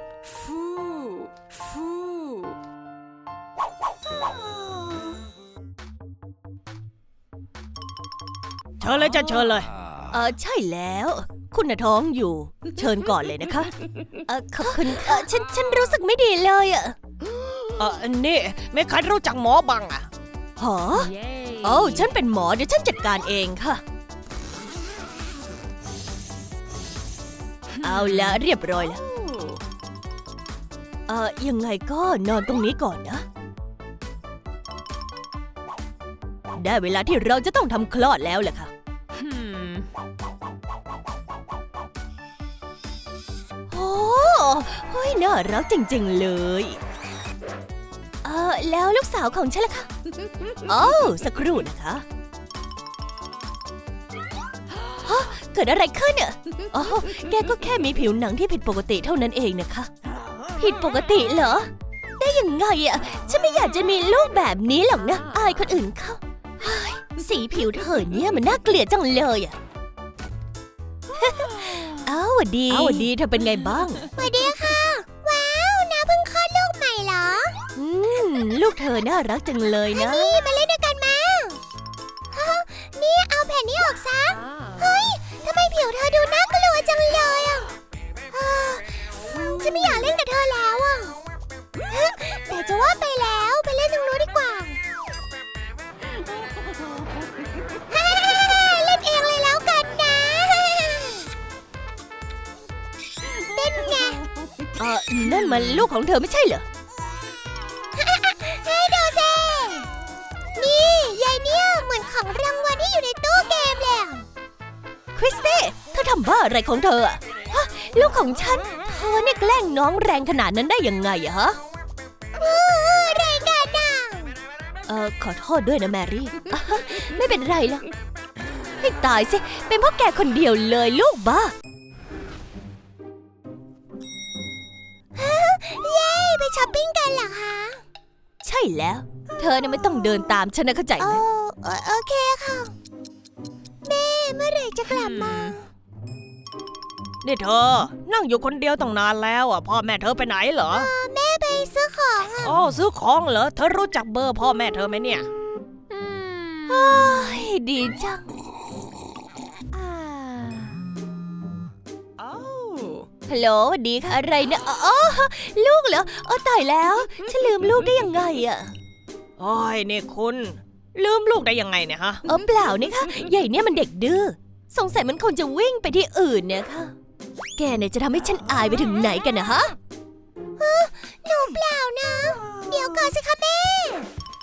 ฟูฟูเชิญเลยจ้ะเชิญเลย เออใช่แล้ว คุณน่ะท้องอยู่ เชิญก่อนเลยนะคะ เออขอบคุณค่ะฉันฉันรู้สึกไม่ดีเลยอะเอออันนี่ไม่ใครรู้จักหมอบังอะ หอ โอ้าฉันเป็นหมอเดี๋ยวฉันจัดการเองค่ะ เอาละเรียบร้อยแล้วเออยังไงก็นอนตรงนี้ก่อนนะ ได้เวลาที่เราจะต้องทำคลอดแล้วแหละค่ะอืมโอ้เฮ้ยน่ารักจริง ๆ เลย เออแล้วลูกสาวของฉันล่ะคะ โอ้วสักครู่นะคะ เกิดอะไรขึ้นอะอ๋อแกก็แค่มีผิวหนังที่ผิดปกติเท่านั้นเองนะคะ ผิดปกติเหรอ ได้ยังไงอะฉันไม่อยากจะมีลูกแบบนี้หรอกนะ อายคนอื่นเขาเฮ้ยสีผิวเธอเนี่ยมันน่าเกลียดจังเลยอะอ้าวหวัดดีอ้าวหวัดดีเธอเป็นไงบ้างสวัสดีค่ะ ว้าวน้าเพิ่งคลอดลูกใหม่เหรอ อืม ลูกเธอน่ารักจังเลยนะนี่มาเล่นด้วยกัน ทำไมผิวเธอดูน่ากลัวจังเลยอะอ่าฉันไม่อยากเล่นกับเธอแล้วอะฮะแต่จะว่าไปแล้วไปเล่นตรงนู้นดีกว่าฮ่าเล่นเองเลยแล้วกันนะเป็นไงเออนั่นมันลูกของเธอไม่ใช่เหรอ ริสตี้เธอทำบ้าอะไรของเธออะฮะลูกของฉัน เธอเนี่ยแกล้งน้องแรงขนาดนั้นได้ยังไงอะฮะอู้อะไรกันน่ะเออขอโทษด้วยนะแมรี่อะไม่เป็นไรหรอกให้ตายสิ เป็นเพราะแกคนเดียวเลยลูกบ้าเย้ไปช้อปปิ้งกันเหรอคะ ใช่แล้ว เธอเนี่ยไม่ต้องเดินตามฉันนะเข้าใจโอ้ไหมเอ่อโอเคค่ะแม่ เมื่อไหร่จะกลับมา นี่เธอ นั่งอยู่คนเดียวตั้งนานแล้วอะ พ่อแม่เธอไปไหนเหรอ แม่ไปซื้อของอะอ๋อซื้อของเหรอ เธอรู้จักเบอร์พ่อแม่เธอไหมเนี่ยอืมโอ้ยดีจังอ่าโอ้ฮัลโหลสวัสดีค่ะอะไรเนี่ยอ๋ออ๋อลูกเหรออ๋อตายแล้ว ฉันลืมลูกได้ยังไงอะ โอ้ยนี่คุณ ลืมลูกได้ยังไงเนี่ยฮะ เออเปล่านี่ค่ะ ใหญ่เนี่ยมันเด็กดื้อ สงสัยมันคงจะวิ่งไปที่อื่นเนี่ยค่ะ แกเนี่ยจะทำให้ฉันอายไปถึงไหนกันนะฮะหนูเปล่านะ เดี๋ยวก่อนสิคะแม่